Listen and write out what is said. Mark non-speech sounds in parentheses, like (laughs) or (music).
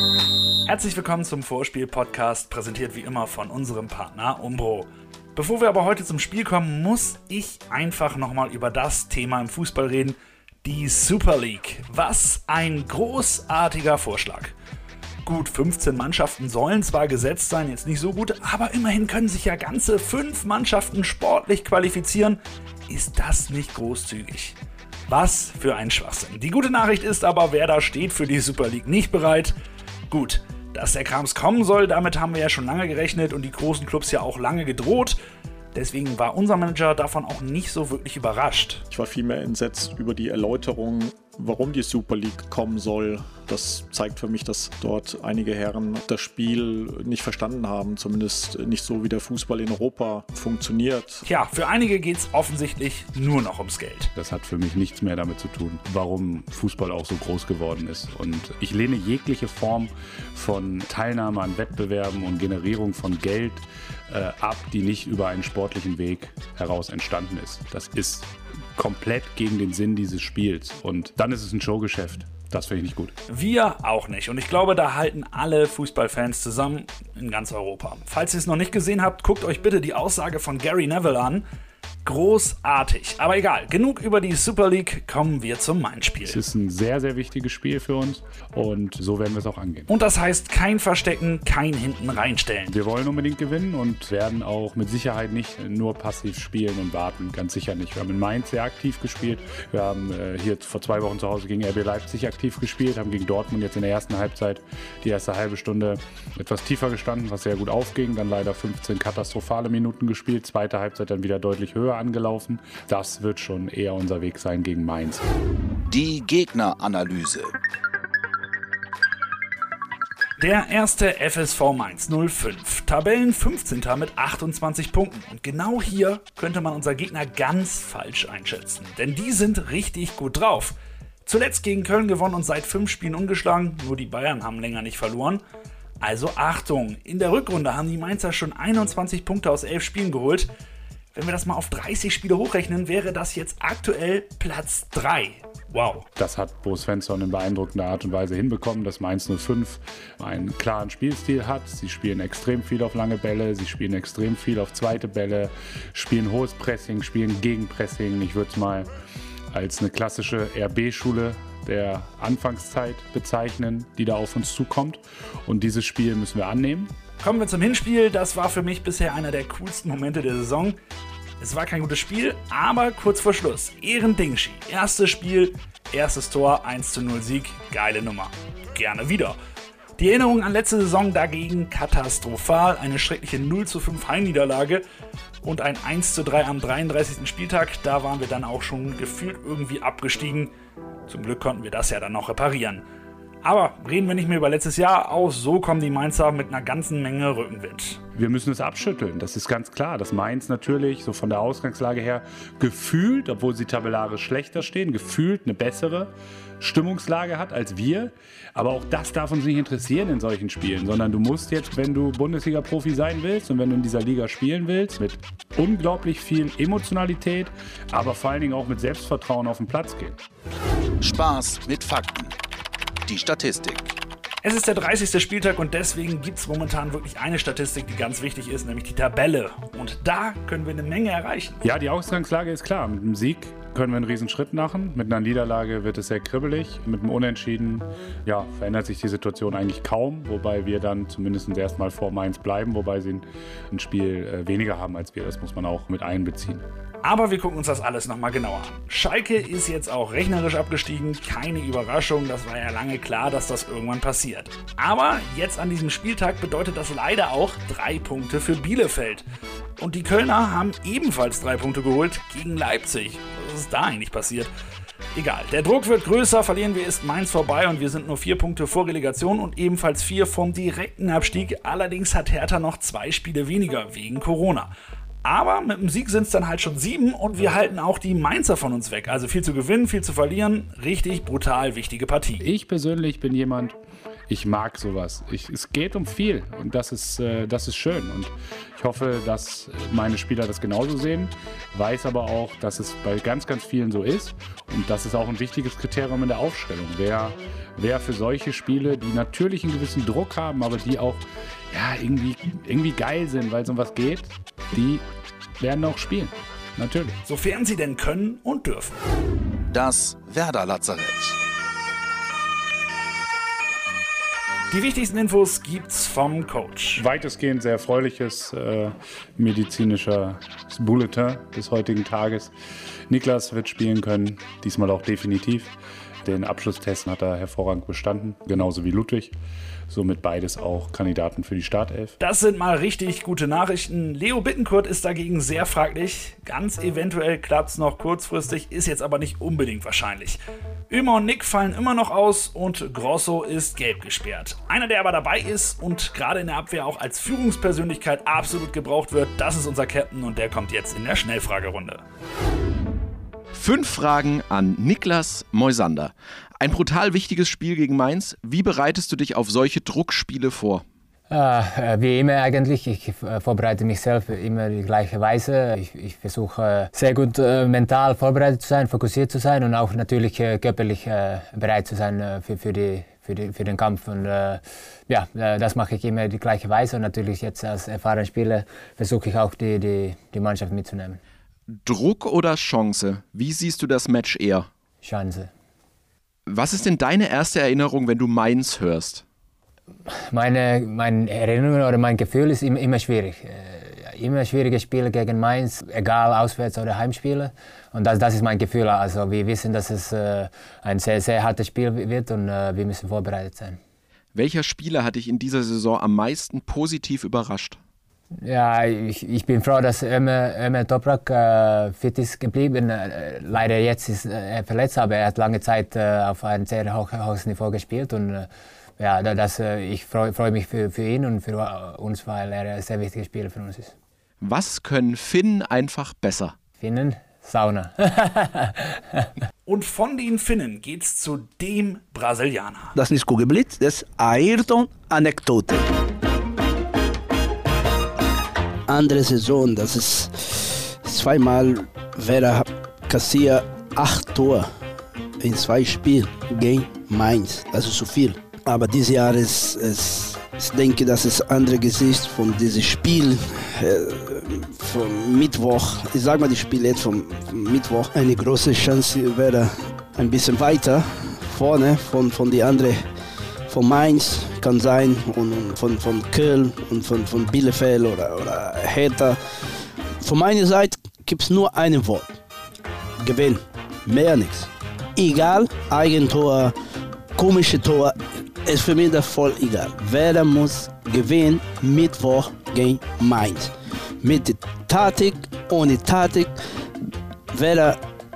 Herzlich willkommen zum Vorspiel-Podcast, präsentiert wie immer von unserem Partner Umbro. Bevor wir aber heute zum Spiel kommen, muss ich einfach nochmal über das Thema im Fußball reden, die Super League. Was ein großartiger Vorschlag. Gut, 15 Mannschaften sollen zwar gesetzt sein, jetzt nicht so gut, aber immerhin können sich ja ganze fünf Mannschaften sportlich qualifizieren. Ist das nicht großzügig? Was für ein Schwachsinn. Die gute Nachricht ist aber, wer da steht für die Super League nicht bereit. Gut, dass der Krams kommen soll, damit haben wir ja schon lange gerechnet und die großen Clubs ja auch lange gedroht. Deswegen war unser Manager davon auch nicht so wirklich überrascht. Ich war vielmehr entsetzt über die Erläuterung, warum die Super League kommen soll. Das zeigt für mich, dass dort einige Herren das Spiel nicht verstanden haben, zumindest nicht so, wie der Fußball in Europa funktioniert. Tja, für einige geht es offensichtlich nur noch ums Geld. Das hat für mich nichts mehr damit zu tun, warum Fußball auch so groß geworden ist. Und ich lehne jegliche Form von Teilnahme an Wettbewerben und Generierung von Geld äh, ab, die nicht über einen sportlichen Weg heraus entstanden ist. Das ist komplett gegen den Sinn dieses Spiels. Und dann ist es ein Showgeschäft. Das finde ich nicht gut. Wir auch nicht. Und ich glaube, da halten alle Fußballfans zusammen in ganz Europa. Falls ihr es noch nicht gesehen habt, guckt euch bitte die Aussage von Gary Neville an großartig. Aber egal, genug über die Super League, kommen wir zum Main-Spiel. Es ist ein sehr, sehr wichtiges Spiel für uns und so werden wir es auch angehen. Und das heißt kein Verstecken, kein hinten reinstellen. Wir wollen unbedingt gewinnen und werden auch mit Sicherheit nicht nur passiv spielen und warten, ganz sicher nicht. Wir haben in Mainz sehr aktiv gespielt. Wir haben äh, hier vor zwei Wochen zu Hause gegen RB Leipzig aktiv gespielt, haben gegen Dortmund jetzt in der ersten Halbzeit die erste halbe Stunde etwas tiefer gestanden, was sehr gut aufging. Dann leider 15 katastrophale Minuten gespielt, zweite Halbzeit dann wieder deutlich höher angelaufen. Das wird schon eher unser Weg sein gegen Mainz. Die Gegneranalyse. Der erste FSV Mainz 05. Tabellen 15. mit 28 Punkten. Und genau hier könnte man unser Gegner ganz falsch einschätzen. Denn die sind richtig gut drauf. Zuletzt gegen Köln gewonnen und seit fünf Spielen ungeschlagen. Nur die Bayern haben länger nicht verloren. Also Achtung, in der Rückrunde haben die Mainzer schon 21 Punkte aus 11 Spielen geholt. Wenn wir das mal auf 30 Spiele hochrechnen, wäre das jetzt aktuell Platz 3. Wow. Das hat Bo Svensson in beeindruckender Art und Weise hinbekommen, dass Mainz 05 einen klaren Spielstil hat. Sie spielen extrem viel auf lange Bälle, sie spielen extrem viel auf zweite Bälle, spielen hohes Pressing, spielen Gegenpressing. Ich würde es mal als eine klassische RB-Schule der Anfangszeit bezeichnen, die da auf uns zukommt. Und dieses Spiel müssen wir annehmen. Kommen wir zum Hinspiel. Das war für mich bisher einer der coolsten Momente der Saison. Es war kein gutes Spiel, aber kurz vor Schluss. Ehren Dingshi. Erstes Spiel, erstes Tor, 1 zu 0 Sieg. Geile Nummer. Gerne wieder. Die Erinnerung an letzte Saison dagegen katastrophal. Eine schreckliche 0 zu 5 Heimniederlage und ein 1 zu 3 am 33. Spieltag. Da waren wir dann auch schon gefühlt irgendwie abgestiegen. Zum Glück konnten wir das ja dann noch reparieren. Aber reden wir nicht mehr über letztes Jahr aus, so kommen die Mainzer mit einer ganzen Menge Rückenwind. Wir müssen es abschütteln, das ist ganz klar. Dass Mainz natürlich so von der Ausgangslage her gefühlt, obwohl sie tabellarisch schlechter stehen, gefühlt eine bessere Stimmungslage hat als wir. Aber auch das darf uns nicht interessieren in solchen Spielen, sondern du musst jetzt, wenn du Bundesliga-Profi sein willst und wenn du in dieser Liga spielen willst, mit unglaublich viel Emotionalität, aber vor allen Dingen auch mit Selbstvertrauen auf den Platz gehen. Spaß mit Fakten. Die Statistik. Es ist der 30. Spieltag und deswegen gibt es momentan wirklich eine Statistik, die ganz wichtig ist, nämlich die Tabelle. Und da können wir eine Menge erreichen. Ja, die Ausgangslage ist klar. Mit dem Sieg können wir einen riesen Schritt machen. Mit einer Niederlage wird es sehr kribbelig. Mit einem Unentschieden ja, verändert sich die Situation eigentlich kaum, wobei wir dann zumindest erstmal vor Mainz bleiben, wobei sie ein Spiel äh, weniger haben als wir. Das muss man auch mit einbeziehen. Aber wir gucken uns das alles nochmal genauer an. Schalke ist jetzt auch rechnerisch abgestiegen, keine Überraschung, das war ja lange klar, dass das irgendwann passiert. Aber jetzt an diesem Spieltag bedeutet das leider auch drei Punkte für Bielefeld. Und die Kölner haben ebenfalls drei Punkte geholt gegen Leipzig. Ist da eigentlich passiert? Egal, der Druck wird größer, verlieren wir ist Mainz vorbei und wir sind nur vier Punkte vor Relegation und ebenfalls vier vom direkten Abstieg. Allerdings hat Hertha noch zwei Spiele weniger wegen Corona. Aber mit dem Sieg sind es dann halt schon sieben und wir halten auch die Mainzer von uns weg. Also viel zu gewinnen, viel zu verlieren. Richtig brutal wichtige Partie. Ich persönlich bin jemand, ich mag sowas. Ich, es geht um viel und das ist, äh, das ist schön. Und ich hoffe, dass meine Spieler das genauso sehen. Weiß aber auch, dass es bei ganz, ganz vielen so ist. Und das ist auch ein wichtiges Kriterium in der Aufstellung. Wer, wer für solche Spiele, die natürlich einen gewissen Druck haben, aber die auch ja, irgendwie, irgendwie geil sind, weil es um was geht, die werden auch spielen. Natürlich. Sofern sie denn können und dürfen. Das Werder Lazarett. Die wichtigsten Infos gibt's vom Coach. Weitestgehend sehr erfreuliches äh, medizinischer Bulletin des heutigen Tages. Niklas wird spielen können, diesmal auch definitiv. Den Abschlusstest hat er hervorragend bestanden, genauso wie Ludwig. Somit beides auch Kandidaten für die Startelf. Das sind mal richtig gute Nachrichten. Leo Bittenkurt ist dagegen sehr fraglich. Ganz eventuell klappt es noch kurzfristig, ist jetzt aber nicht unbedingt wahrscheinlich. Ömer und Nick fallen immer noch aus und Grosso ist gelb gesperrt. Einer, der aber dabei ist und gerade in der Abwehr auch als Führungspersönlichkeit absolut gebraucht wird, das ist unser Captain und der kommt jetzt in der Schnellfragerunde. Fünf Fragen an Niklas Moisander. Ein brutal wichtiges Spiel gegen Mainz. Wie bereitest du dich auf solche Druckspiele vor? Äh, wie immer eigentlich. Ich äh, vorbereite mich selbst immer die gleiche Weise. Ich, ich versuche sehr gut äh, mental vorbereitet zu sein, fokussiert zu sein und auch natürlich äh, körperlich äh, bereit zu sein äh, für, für, die, für, die, für den Kampf. Und ja, das mache ich immer die gleiche Weise. Und natürlich jetzt als erfahrener Spieler versuche ich auch die, die, die Mannschaft mitzunehmen. Druck oder Chance? Wie siehst du das Match eher? Chance. Was ist denn deine erste Erinnerung, wenn du Mainz hörst? Meine, meine Erinnerung oder mein Gefühl ist immer, immer schwierig. Äh, immer schwierige Spiele gegen Mainz, egal Auswärts- oder Heimspiele. Und das, das ist mein Gefühl. Also wir wissen, dass es äh, ein sehr, sehr hartes Spiel wird und äh, wir müssen vorbereitet sein. Welcher Spieler hat dich in dieser Saison am meisten positiv überrascht? Ja, ich, ich bin froh, dass Ömer, Ömer Toprak äh, fit ist geblieben. Äh, leider jetzt ist äh, er verletzt, aber er hat lange Zeit äh, auf einem sehr hoch, hohes Niveau gespielt. Und äh, ja, das, äh, ich freue freu mich für, für ihn und für uns, weil er ein sehr wichtiger Spieler für uns ist. Was können Finnen einfach besser? Finnen? Sauna. (laughs) und von den Finnen geht's zu dem Brasilianer. Das ist Kugelblitz, das ist Ayrton-Anekdote andere Saison, das ist zweimal Werder kassiert acht Tore in zwei Spielen gegen Mainz. Das ist zu viel. Aber dieses Jahr ist es, ich denke, das ist ein Gesicht von diesem Spiel äh, vom Mittwoch. Ich sage mal, die Spiele jetzt vom Mittwoch. Eine große Chance wäre ein bisschen weiter vorne von, von den anderen von Mainz kann sein und von, von Köln und von, von Bielefeld oder, oder Hertha. Von meiner Seite gibt es nur ein Wort. Gewinn. Mehr nichts. Egal, Eigentor, komische Tor, ist für mich das voll egal. Wer muss gewinnen Mittwoch gegen Mainz. Mit der Taktik, ohne Taktik, wer